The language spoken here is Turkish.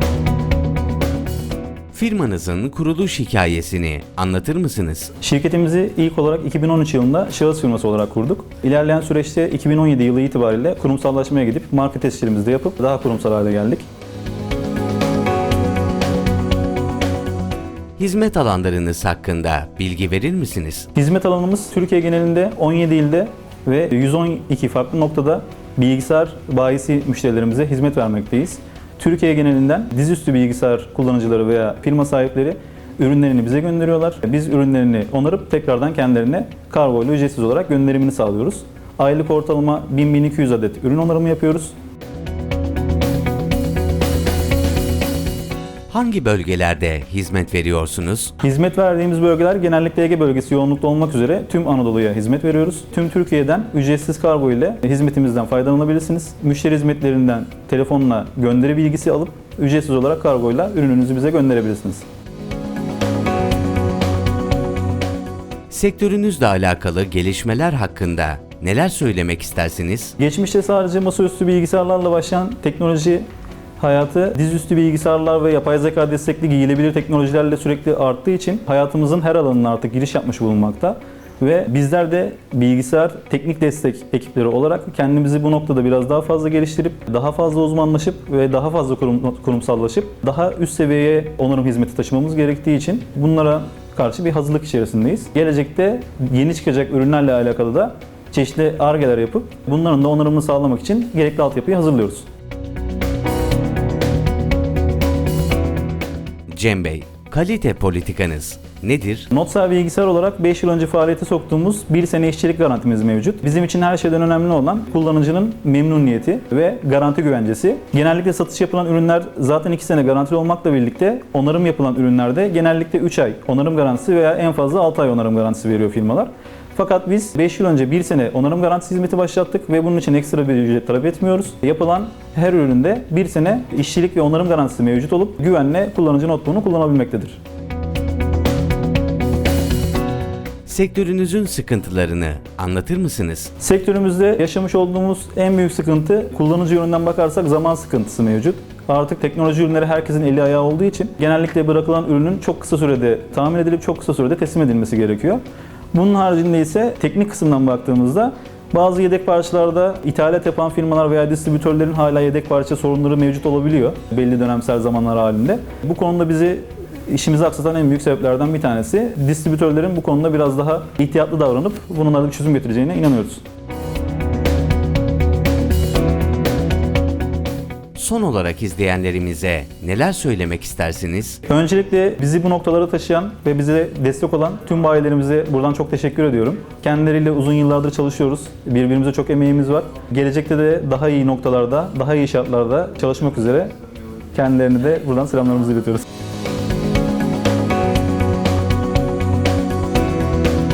Firmanızın kuruluş hikayesini anlatır mısınız? Şirketimizi ilk olarak 2013 yılında şahıs firması olarak kurduk. İlerleyen süreçte 2017 yılı itibariyle kurumsallaşmaya gidip marka testlerimizi de yapıp daha kurumsal hale geldik. Hizmet alanlarınız hakkında bilgi verir misiniz? Hizmet alanımız Türkiye genelinde 17 ilde ve 112 farklı noktada bilgisayar bayisi müşterilerimize hizmet vermekteyiz. Türkiye genelinden dizüstü bilgisayar kullanıcıları veya firma sahipleri ürünlerini bize gönderiyorlar. Biz ürünlerini onarıp tekrardan kendilerine kargo ile ücretsiz olarak gönderimini sağlıyoruz. Aylık ortalama 1000-1200 adet ürün onarımı yapıyoruz. Hangi bölgelerde hizmet veriyorsunuz? Hizmet verdiğimiz bölgeler genellikle Ege bölgesi yoğunlukta olmak üzere tüm Anadolu'ya hizmet veriyoruz. Tüm Türkiye'den ücretsiz kargo ile hizmetimizden faydalanabilirsiniz. Müşteri hizmetlerinden telefonla gönderi bilgisi alıp ücretsiz olarak kargoyla ürününüzü bize gönderebilirsiniz. Sektörünüzle alakalı gelişmeler hakkında neler söylemek istersiniz? Geçmişte sadece masaüstü bilgisayarlarla başlayan teknoloji hayatı dizüstü bilgisayarlar ve yapay zeka destekli giyilebilir teknolojilerle sürekli arttığı için hayatımızın her alanına artık giriş yapmış bulunmakta. Ve bizler de bilgisayar teknik destek ekipleri olarak kendimizi bu noktada biraz daha fazla geliştirip, daha fazla uzmanlaşıp ve daha fazla kurum, kurumsallaşıp daha üst seviyeye onarım hizmeti taşımamız gerektiği için bunlara karşı bir hazırlık içerisindeyiz. Gelecekte yeni çıkacak ürünlerle alakalı da çeşitli argeler yapıp bunların da onarımını sağlamak için gerekli altyapıyı hazırlıyoruz. Cem Bey, kalite politikanız nedir? Notsa bilgisayar olarak 5 yıl önce faaliyete soktuğumuz 1 sene işçilik garantimiz mevcut. Bizim için her şeyden önemli olan kullanıcının memnuniyeti ve garanti güvencesi. Genellikle satış yapılan ürünler zaten 2 sene garantili olmakla birlikte onarım yapılan ürünlerde genellikle 3 ay onarım garantisi veya en fazla 6 ay onarım garantisi veriyor firmalar. Fakat biz 5 yıl önce 1 sene onarım garantisi hizmeti başlattık ve bunun için ekstra bir ücret talep etmiyoruz. Yapılan her üründe 1 sene işçilik ve onarım garantisi mevcut olup güvenle kullanıcı notebook'unu kullanabilmektedir. Sektörünüzün sıkıntılarını anlatır mısınız? Sektörümüzde yaşamış olduğumuz en büyük sıkıntı kullanıcı yönünden bakarsak zaman sıkıntısı mevcut. Artık teknoloji ürünleri herkesin eli ayağı olduğu için genellikle bırakılan ürünün çok kısa sürede tahmin edilip çok kısa sürede teslim edilmesi gerekiyor. Bunun haricinde ise teknik kısımdan baktığımızda bazı yedek parçalarda ithalat yapan firmalar veya distribütörlerin hala yedek parça sorunları mevcut olabiliyor belli dönemsel zamanlar halinde. Bu konuda bizi işimizi aksatan en büyük sebeplerden bir tanesi. Distribütörlerin bu konuda biraz daha ihtiyatlı davranıp bununla bir çözüm getireceğine inanıyoruz. Son olarak izleyenlerimize neler söylemek istersiniz? Öncelikle bizi bu noktalara taşıyan ve bize destek olan tüm bayilerimize buradan çok teşekkür ediyorum. Kendileriyle uzun yıllardır çalışıyoruz. Birbirimize çok emeğimiz var. Gelecekte de daha iyi noktalarda, daha iyi şartlarda çalışmak üzere kendilerine de buradan selamlarımızı iletiyoruz.